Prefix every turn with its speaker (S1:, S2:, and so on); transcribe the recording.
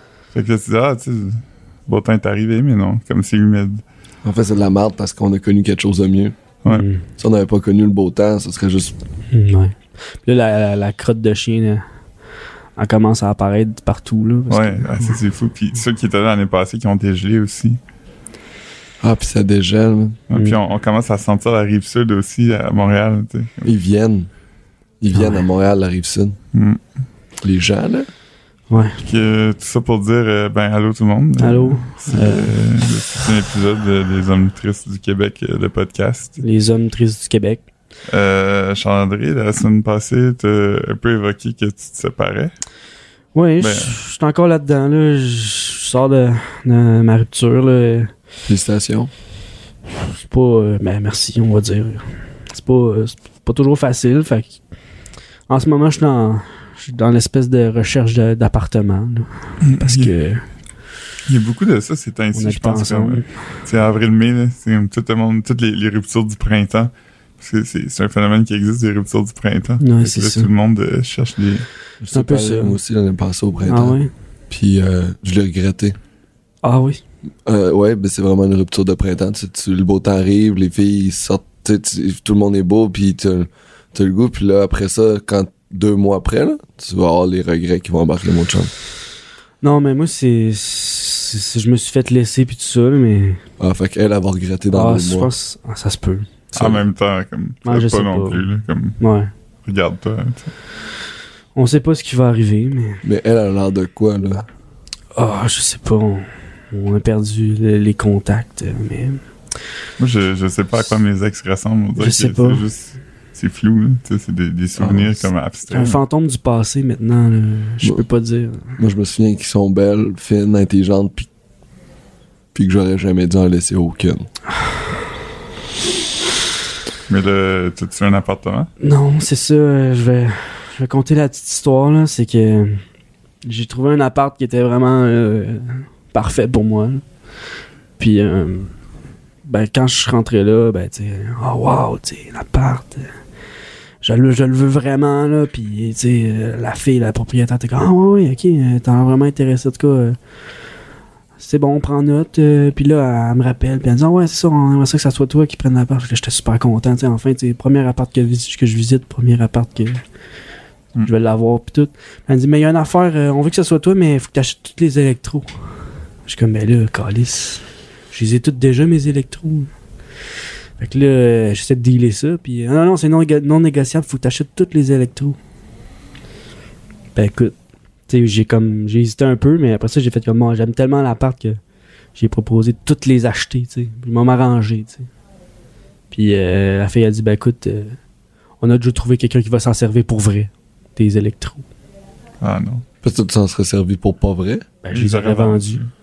S1: Fait que là, tu dis, ah, tu sais, le beau temps est arrivé, mais non, comme c'est humide.
S2: En fait, c'est de la merde parce qu'on a connu quelque chose de mieux.
S1: Ouais.
S3: Mm.
S2: Si on n'avait pas connu le beau temps, ce serait juste.
S3: Mm, ouais. Puis là, la, la- la crotte de chien, là, elle commence à apparaître partout. Là, parce
S1: Ouais, ah, ça, c'est fou. Puis ceux qui étaient là l'année passée qui ont dégelé aussi.
S2: Ah, puis ça dégèle. man.
S1: Ouais,
S3: Mm.
S1: Puis on, on commence à sentir la rive sud aussi à Montréal. tu sais.
S2: Ils viennent. Ils viennent
S3: Ouais.
S2: à Montréal, la rive sud.
S1: Mm.
S2: Les gens, là.
S1: Fait que, tout ça pour dire, euh, ben, allô tout le monde.
S3: que- Allô?
S1: C'est
S3: Euh.
S1: euh, c'est un épisode de- des Hommes Tristes du Québec, euh, le podcast.
S3: Les hommes tristes du Québec.
S1: Euh, Charles-André, la semaine passée, t'as un peu évoqué que tu te séparais.
S3: Oui,
S1: Ben-
S3: je je suis encore là-dedans. Là. Je je sors de, de ma rupture. Là.
S2: Félicitations.
S3: C'est pas. euh, ben, merci, on va dire. C'est pas, euh, c'est pas toujours facile. Fait que- en ce moment, je suis dans, je suis dans l'espèce de recherche de- d'appartement. là, Parce
S1: Il y a-
S3: que
S1: Il y a beaucoup de ça ces
S3: on
S1: temps-ci, je
S3: habite
S1: pense. comme,
S3: ensemble.
S1: euh, C'est avril-mai, là, c'est comme tout le monde, toutes les, les ruptures du printemps. Parce que c'est c'est un phénomène qui existe, les ruptures du printemps.
S3: Ouais,
S1: Fait que
S3: c'est
S1: là,
S3: ça.
S1: Tout le monde euh, cherche des...
S2: C'est
S3: un peu ça.
S2: Moi aussi, l'année passée au
S3: Ah
S2: printemps.
S3: ouais?
S2: Puis euh, je l'ai regretté.
S3: Ah oui.
S2: Euh, ouais, ben c'est vraiment une rupture de printemps. Tu, tu- le beau temps arrive, les filles ils sortent, tu sais, tu- tout le monde est beau, puis tu as le goût. Puis là, après ça, quand deux mois après, là, tu vas avoir les regrets qui vont embarquer mon chum.
S3: Non, mais moi, c'est. c'est- c'est- Je me suis fait laisser puis tout ça, là, mais.
S2: Ah, fait qu'elle, elle va regretter dans
S3: Ah,
S2: deux
S3: je
S2: mois.
S3: pense. ah, ça se peut.
S2: Ça-
S1: En même temps, comme,
S3: Ouais, je
S1: pas
S3: sais
S1: non
S3: pas.
S1: plus, là, comme,
S3: Ouais.
S1: regarde pas. tu sais.
S3: On sait pas ce qui va arriver, mais.
S2: Mais elle a l'air de quoi, là?
S3: Ah, je sais pas. On, on a perdu le- les contacts, euh, mais.
S1: Moi, je, je sais pas à quoi mes ex ressemblent. on dirait
S3: Je
S1: que
S3: sais
S1: c'est
S3: pas.
S1: juste- C'est flou, là. Tu sais, c'est des, des souvenirs
S3: Ah, c'est
S1: comme
S3: C'est
S1: abstraits.
S3: un fantôme du passé maintenant, là. Je
S2: Bon.
S3: peux pas dire.
S2: Moi, je me souviens qu'ils sont belles, fines, intelligentes, puis puis que j'aurais jamais dû en laisser aucune.
S1: Mais là, tu as un appartement?
S3: Non, c'est ça. euh, Je vais, je vais compter la petite histoire, là. C'est que j'ai trouvé un appart qui était vraiment euh, parfait pour moi. là. Puis, euh, ben, quand je suis rentré là, ben, tu sais, oh wow, tu sais, l'appart. euh, Je le, je le veux vraiment, là. Puis, tu sais, euh, la fille, la propriétaire, t'es comme, ah ouais, ouais, ok, euh, t'en as vraiment intéressé, en tout cas. euh, c'est bon, on prend note. euh, puis là, elle me rappelle. Puis elle me dit, Ah ouais, c'est ça, on aimerait ça que ça soit toi qui prenne l'appart. Fait que là, J'étais super content. tu sais, Enfin, tu sais, premier appart que, vis- que je visite, premier appart que
S1: Mm.
S3: je vais l'avoir. Puis tout. Elle me dit, mais il y a une affaire, euh, on veut que ça soit toi, mais il faut que tu achètes tous les électros. Je suis comme, mais là, calice. Je les ai toutes déjà, mes électros. Fait que là, euh, j'essaie de dealer ça. Puis, Ah non, non, c'est non, néga- non négociable, faut que tu achètes tous les électros. Ben écoute, tu sais, j'ai comme, j'ai hésité un peu, mais après ça, j'ai fait comme, moi, j'aime tellement l'appart que j'ai proposé de toutes les acheter, tu sais. Ils m'ont arrangé, tu sais. Puis euh, la fille a dit, ben écoute, euh, on a déjà trouvé quelqu'un qui va s'en servir pour vrai, tes électros.
S1: Ah non.
S2: Parce que tu t'en serais servi pour pas vrai.
S3: Ben, je les aurais vendus.